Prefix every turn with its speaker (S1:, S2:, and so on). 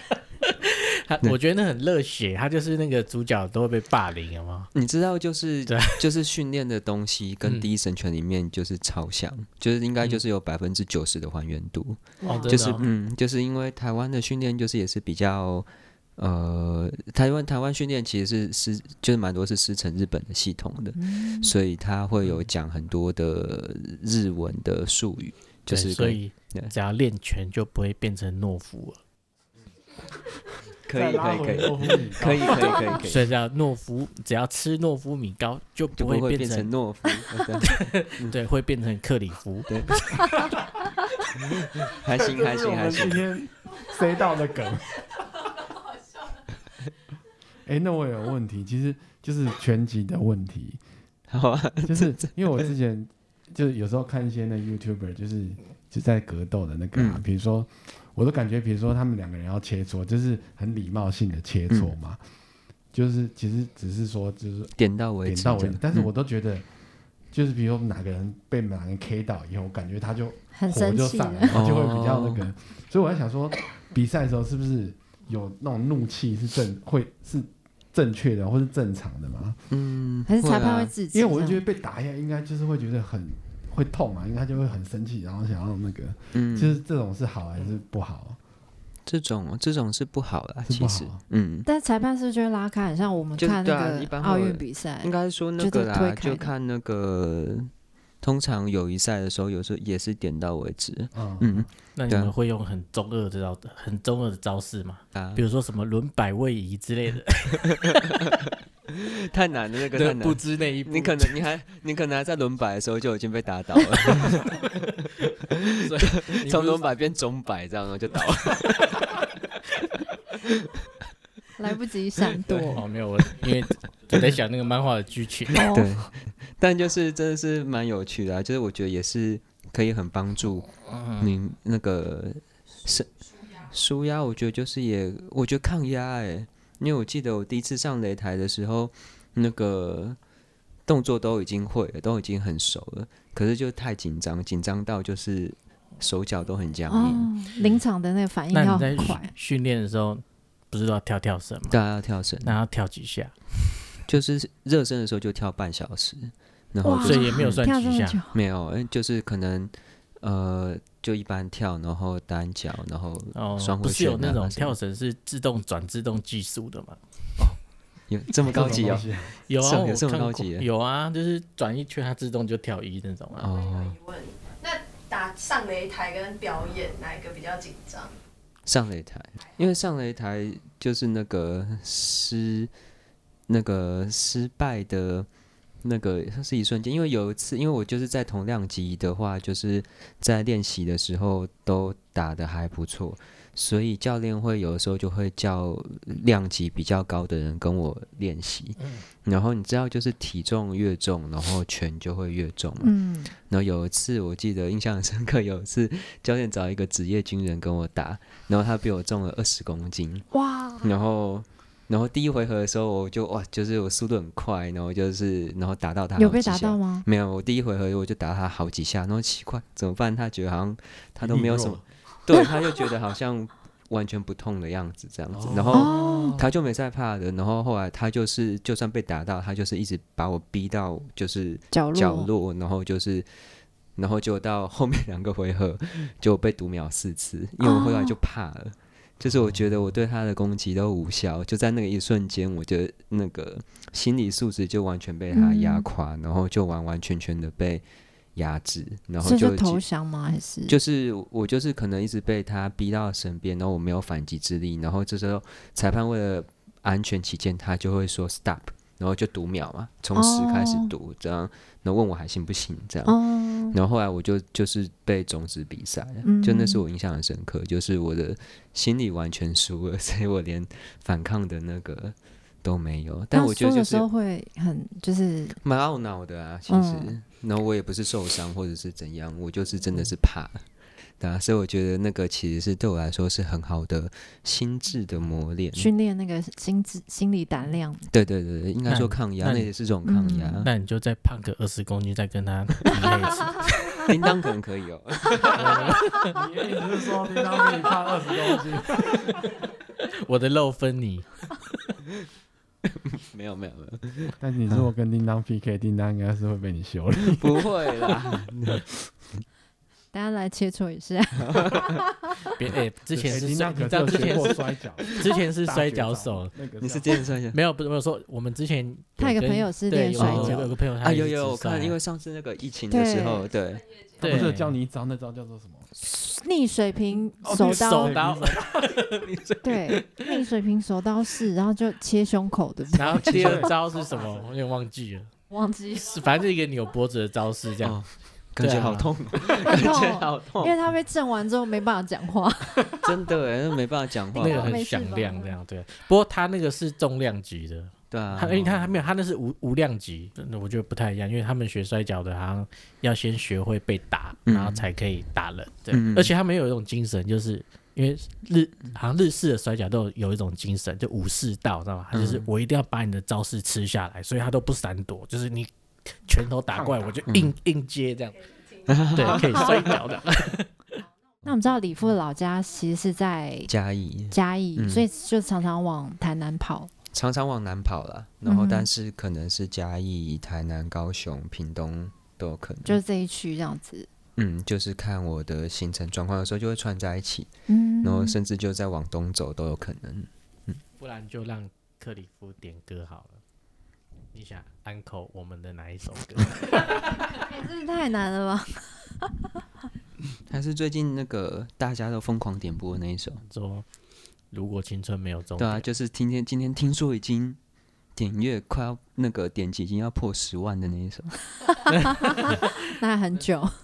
S1: 他我觉得那很热血，他就是那个主角都会被霸凌，有吗？
S2: 你知道，就是
S1: 对
S2: 就是训练的东西跟
S1: 嗯
S2: 第一神拳里面就是超像，就是应该
S1: 嗯
S2: 就是有百分之九十的还原度，
S1: 哦
S3: 哇
S1: 真的
S2: 就是嗯，就是因为台湾的训练就是也是比较。呃，台湾台湾训练其实是师，就是蛮多是师承日本的系统的，
S3: 嗯
S2: 所以他会有讲很多的日文的术语，就
S1: 对
S2: 是
S1: 所
S2: 跟
S1: 以
S2: 对
S1: 只要练拳就不会变成懦夫了，
S2: 可以可以可以可以可以可以可以，
S1: 所以叫懦夫，只要吃诺夫米糕就
S2: 就
S1: 不
S2: 不会
S1: 会
S2: 变
S1: 变
S2: 成
S1: 成
S2: 懦夫， 对
S1: 对，会变成克里夫。
S2: 对， 还行还行还
S4: 今
S2: 行，
S4: 天塞到的 梗。哎、那我有个问题，其实就是拳击的问题。
S2: 好啊，
S4: 就是因为我之前就是有时候看一些那 YouTuber，就是就在格斗的那个、啊，
S2: 嗯
S4: 比如说我都感觉，比如说他们两个人要切磋，就是很礼貌性的切
S2: 嗯
S4: 磋嘛，就是其实只是说就是
S2: 点到为
S4: 点
S2: 止这
S4: 到
S2: 样，
S4: 为止，但是
S2: 嗯
S4: 我都觉得。就是比如说哪个人被哪个人 K 到以后，我感觉他就
S3: 很
S4: 火
S3: 生
S4: 就
S3: 气
S4: 上来，
S3: 了。
S4: 他就会比较
S1: 哦
S4: 那个。所以我在想说，比赛的时候是不是有那种怒气是正会是正确的，或是正常的嘛？
S2: 嗯，
S3: 还是裁判
S2: 啊
S3: 会制止这
S4: 因为
S3: 样？
S4: 我就觉得被打一下，应该就是会觉得很会痛嘛，应该就会很生气，然后想要那个，
S2: 嗯，
S4: 就是这种是好还是不好？
S2: 这种这种是不好啦，
S4: 是不
S2: 其
S4: 好啊
S2: 实，嗯，
S3: 但裁判是不是就会拉开，很像我们
S2: 就
S3: 看
S2: 对啊
S3: 那
S2: 一
S3: 个
S2: 般会
S3: 奥运比赛
S2: 应，该说那
S3: 就
S2: 个
S3: 是推
S2: 啦，
S3: 开
S2: 就
S3: 的
S2: 看那个，通常友谊赛的时候，有时候也是点到为止，
S4: 嗯
S2: 嗯
S1: 那你
S2: 对啊
S1: 们会用很中二的招、很中二的招式吗？
S2: 啊
S1: 比，如说什么轮摆位移之类的，
S2: 太难了，那个太难
S1: 不
S2: 了。
S1: 知那一步，
S2: 你可能你还你可能还在轮摆的时候就已经被打 倒了，
S1: 你不是
S2: 从轮摆变中摆这样然后就倒了。
S3: 来不及闪躲
S1: 对。哦，没有我，因为我在想那个漫画的剧 情。
S3: 哦，
S2: 对，但就是真的是蛮有趣的、啊，就是我觉得也是可以很帮助
S3: 嗯
S2: 您那个是舒压，我觉得就是也我觉得抗压哎、因为我记得我第一次上擂台的时候，那个动作都已经会了，都已经很熟了，可是就太紧张，紧张到就是手脚都很僵硬。
S3: 哦，临场的那个反应
S1: 那
S3: 要
S1: 你在
S3: 很
S1: 训
S3: 快，
S1: 训练的时候，不是都要跳跳绳吗？
S2: 大家要跳绳，
S1: 那要跳几下，
S2: 就是热身的时候就跳半小时，然后
S3: 哇
S2: 哦就
S1: 所
S2: 是
S1: 以也没有算
S3: 跳这
S1: 几下。
S3: 么久，
S2: 没有，哎就是可能呃就一般跳，然后单脚，然后
S1: 哦
S2: 双，回
S1: 不是有
S2: 旋
S1: 那
S2: 啊
S1: 种
S2: 还是
S1: 跳绳是自动转自动技术的吗？
S2: 有这么高级哦，
S1: 有
S2: 这
S1: 啊，
S2: 有
S1: 我
S2: 这么
S1: 看
S2: 高
S1: 过
S2: 级耶
S1: 有啊，就是转一圈它自动就跳一那种啊。
S2: 哦，
S5: 打上擂台跟表演哪一个比较紧张？
S2: 上擂台，因为上擂台就是那个失那个失败的那个它是一瞬间，因为有一次，因为我就是在同量级的话，就是在练习的时候都打的还不错，所以教练会有的时候就会叫量级比较高的人跟我练习，
S5: 嗯
S2: 然后你知道就是体重越重，然后拳就会越重嘛，
S3: 嗯，
S2: 然后有一次我记得印象很深刻，有一次教练找一个职业军人跟我打，然后他比我重了二十公斤，
S3: 哇，
S2: 然后然后第一回合的时候我就哇，就是我速度很快，然后就是然后打到他
S3: 有
S2: 好
S3: 被
S2: 几
S3: 打
S2: 下
S3: 到？吗？
S2: 没有，我第一回合我就打他好几下，然后奇怪怎么办？他觉得好像他都没有什么，对，他就觉得好像完全不痛的样子这样子，然后
S3: 哦，
S2: 他就没在怕的，然后后来他就是就算被打到，他就是一直把我逼到就是
S3: 角落，
S2: 角落，然后就是，然后就到后面两个回合 就被读秒四次，因为我后来就怕了，就是我觉得我对他的攻击都无效，就在那个一瞬间，我觉得那个心理素质就完全被他压
S3: 嗯
S2: 垮，然后就完完全全的被压制，然后
S3: 所以
S2: 就
S3: 就投降吗？还是
S2: 就是我就是可能一直被他逼到身边，然后我没有反击之力，然后这时候裁判为了安全起见，他就会说 stop，然后就读秒嘛，从十开始
S3: 哦
S2: 读，这样，然后问我还行不行这样，
S3: 哦，
S2: 然后后来我就就是被终止比赛了，
S3: 嗯
S2: 就那是我印象很深刻，就是我的心里完全输了，所以我连反抗的那个都没有，但
S3: 那
S2: 我觉得
S3: 输
S2: 就
S3: 的时
S2: 是嗯
S3: 候会很就是
S2: 蛮懊恼的啊，其实，
S3: 嗯
S2: 然后我也不是受伤或者是怎样，我就是真
S1: 嗯
S2: 的是怕，对啊，所以我觉得那个其实是对我来说是很好的心智的磨练，
S3: 训练那个心智、心理胆量，
S2: 对对对，对应该
S1: 那
S2: 说
S1: 你
S2: 抗压，
S1: 那
S2: 那
S1: 你嗯
S2: 也是种抗压，
S1: 那你就再胖个二十公斤，再跟他比一次。
S2: 叮当可能可以哦，
S4: 你的意思是说叮当比你胖二十公斤？
S1: 我的肉分你，
S2: 没有没有没有，
S4: 但你如果跟叮当 PK，叮当应该是会被你修理。
S2: 不会啦，
S3: 大家来切磋一下。
S1: 别哎、之前
S4: 哎
S1: 是
S4: 叮
S1: 摔，
S4: 当
S1: 你
S4: 可
S1: 知
S4: 是
S1: 道
S4: 有
S1: 之
S4: 学
S1: 前
S4: 过
S1: 是
S4: 摔跤，
S1: 之前是
S4: 大
S1: 摔
S4: 绝
S1: 跤
S4: 招
S1: 手，
S4: 那个
S2: 你是
S4: 要
S2: 这样算一下。
S1: 没有不是我说我们之前
S3: 他有个
S1: 跟
S3: 朋友是
S1: 对
S3: 练
S1: 有
S3: 摔
S1: 个
S3: 跤
S1: 有个朋友他
S2: 啊
S1: 也
S2: 有
S1: 是
S2: 有，我
S1: 摔
S2: 看，因为上次那个疫情的时
S3: 对
S2: 候，对，
S5: 对
S4: 他不是有
S1: 对
S4: 教你一招，那招叫做什么？
S3: 逆水平
S1: 哦
S3: 手
S1: 手
S3: 刀，
S1: 刀，
S3: 对，逆水平手刀式，然后就切胸口，对不对？
S1: 然后第二招是什 么？我有点忘记了，
S3: 忘记，
S1: 是反正是一个扭脖子的招式，这样。
S2: 哦感觉
S1: 对啊
S2: 好 痛哦，
S3: 很
S2: 感觉
S3: 痛，
S2: 好痛
S3: 因，为他被震完之后没办法讲话。
S2: 真的哎，那没办法讲话
S1: 那，个
S3: 哦没
S1: 很
S3: 事
S1: 响
S3: 吧
S1: 亮，这样对。不过他那个是重量级的，
S2: 对啊，
S1: 他因为他他没有，他那是无无量级，那我觉得不太一样，因为他们学摔跤的，好像要先学会被打，
S2: 嗯
S1: 然后才可以打人。对，
S2: 嗯
S1: 而且他们有一种精神，就是因为日好像日式的摔跤都有有一种精神，就武士道，知道吗？他就是
S2: 嗯
S1: 我一定要把你的招式吃下来，所以他都不闪躲，就是你拳头打过来，我就
S2: 嗯
S1: 硬、硬接这样，对，可以摔跤的。
S3: 那我们知道李父的老家其实是在
S2: 嘉义
S3: 嘉义，
S2: 嗯
S3: 所以就常常往台南跑。
S2: 常常往南跑了，然后
S3: 嗯哼
S2: 但是可能是嘉义、台南、高雄、屏东都有可能，
S3: 就是这一区这样子。
S2: 嗯，就是看我的行程状况有时候就会串在一起，
S3: 嗯，
S2: 然后甚至就再往东走都有可能。
S1: 不然就让克里夫点歌好了。你想安口我们的哪一首歌？
S3: 哎真是太难了吧？
S2: 还是最近那个大家都疯狂点播的那一首，
S1: 说如果青春没有终
S2: 对
S1: 点，
S2: 啊，就是今天今天听说已经点阅快要那个点击已经要破十万的那一首，
S3: 那很久。